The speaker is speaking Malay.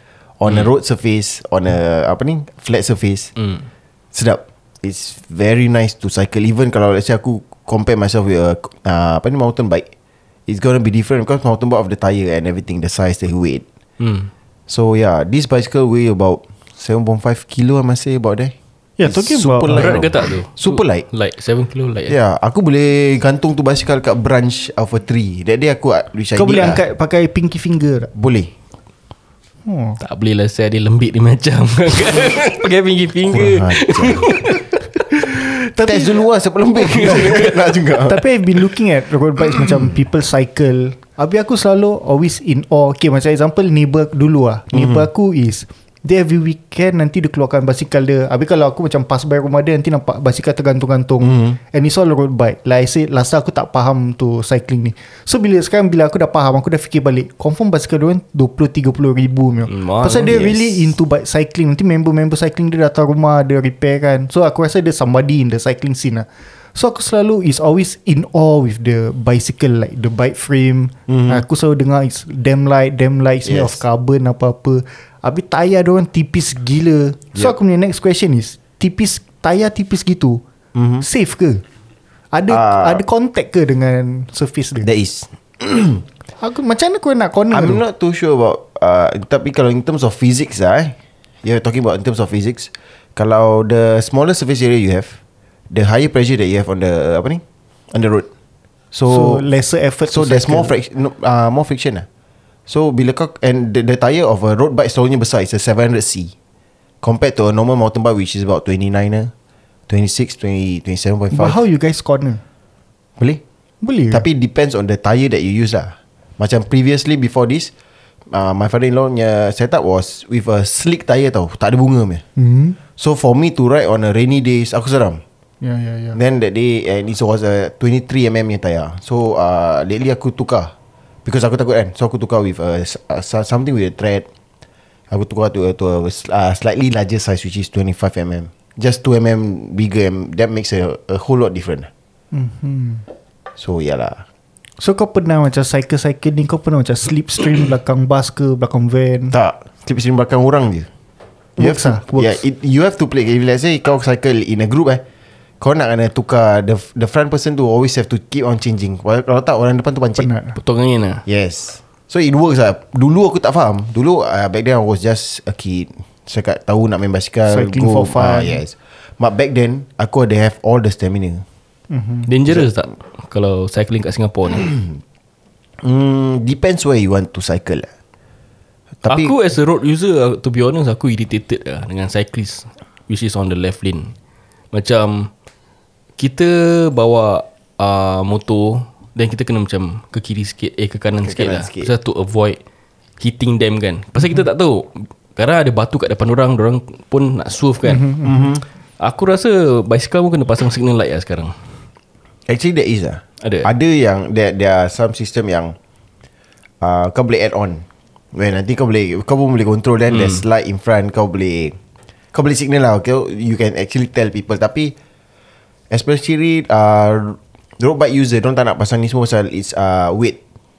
On a road surface On a apa ni Flat surface Sedap It's very nice to cycle Even kalau let's say aku Compare myself with a, uh, Apa ni mountain bike It's gonna be different Because mountain bike of the tire And everything The size the weight hmm. So yeah This bicycle weigh about 7.5 kilo I must say about there Yeah, talking super about- light tau. Berat ke tak tu? Super light Light 7 kilo light Ya, eh? yeah, aku boleh gantung tu basikal kat branch of a tree. That day aku reach Kau ID boleh lah. angkat Pakai pinky finger tak? Boleh. Hmm. Tak boleh lah Saya dia lembik dia macam Pakai Kurang pinggir-pinggir ajar. Tapi Test dulu lah sebelum bake. Nak juga. Tapi I've been looking at road bikes Macam people cycle Habis aku selalu Always in awe Okay macam example Neighbor aku dulu lah Neighbor aku is Dia every weekend Nanti dia keluarkan basikal dia Habis kalau aku macam Pass by rumah dia Nanti nampak basikal tergantung-gantung And it's all road bike Like I said Last time aku tak faham Tu cycling ni So bila sekarang Bila aku dah faham Aku dah fikir balik Confirm basikal dia orang 20-30 ribu punya. Hmm, mahal. Pasal dia Yes. really into bike cycling Nanti member-member cycling dia datang rumah Dia repair kan So aku rasa dia somebody in the cycling scene lah So aku selalu is always in awe with the bicycle Like the bike frame mm. Aku selalu dengar it's damn light Damn light It's made Mhm. Yes. of carbon apa-apa Habis tayar dia orang tipis gila So aku punya next question is Tipis Tayar tipis gitu mm-hmm. Safe ke? Ada Mhm. Ah. ada contact ke dengan surface dia? That is. Aku macam mana kau nak corner I'm tu? not too sure about uh, tapi kalau in terms of physics lah eh. You're talking about in terms of physics. Kalau the smaller surface area you have, the higher pressure that you have on the apa ni? On the road. so So, lesser effort So to there's cycle. more friction no, uh, More friction lah So bila kau And the, the tire of a road bike Selalunya besar It's a 700C Compared to a normal mountain bike Which is about ah. 29er 26 20, 27.5 But how you guys corner? Boleh Boleh yeah. Tapi ke? depends on the tire That you use lah Macam previously Before this uh, My father-in-law punya Setup was With a slick tire tau Tak ada bunga punya Hmm. So for me to ride On a rainy days Aku seram Ya ya ya. Then that day And it was a 23mm punya tayar So uh, lately aku tukar Because aku takut kan So aku tukar with a, s- a, s- Something with a thread Aku tukar to, a- to a s- uh, Slightly larger size Which is 25mm Just 2mm bigger and That makes a, a whole lot different Mhm. So yeah lah So kau pernah macam cycle-cycle ni kau pernah macam slipstream belakang bus ke belakang van? Tak Clip sini belakang orang je You Works have to, lah, works. yeah, it, you have to play If let's say kau cycle in a group eh Kau nak kena tukar The the front person tu always have to keep on changing Kalau kalau tak orang depan tu pancit Penat. Potong angin lah Yes So it works lah Dulu aku tak faham Dulu uh, back then I was just a kid Saya kat tahu nak main basikal Cycling for Ah, fun. Yes But back then Aku ada have all the stamina Mhm. Dangerous tak Kalau cycling kat Singapore ni Hmm, Depends where you want to cycle lah Tapi Tapi aku as a road user uh, to be honest aku irritated lah dengan cyclist which is on the left lane. Macam kita bawa uh, motor dan kita kena macam ke kiri sikit eh ke kanan ke sikit kanan lah. sikit. Pasal to avoid hitting them kan. Pasal kita tak tahu kadang ada batu kat depan orang, orang pun nak swerve kan. Mm-hmm, Aku rasa bicycle pun kena pasang signal light lah sekarang. Actually there is lah Ada? Ada yang There, there are some system yang uh, Kau boleh add on Well nanti kau boleh Kau pun boleh control Then hmm. there's light in front Kau boleh Kau boleh signal lah okay? You can actually tell people Tapi Especially uh, Road bike user Diorang tak nak pasang ni semua Pasal it's uh, weight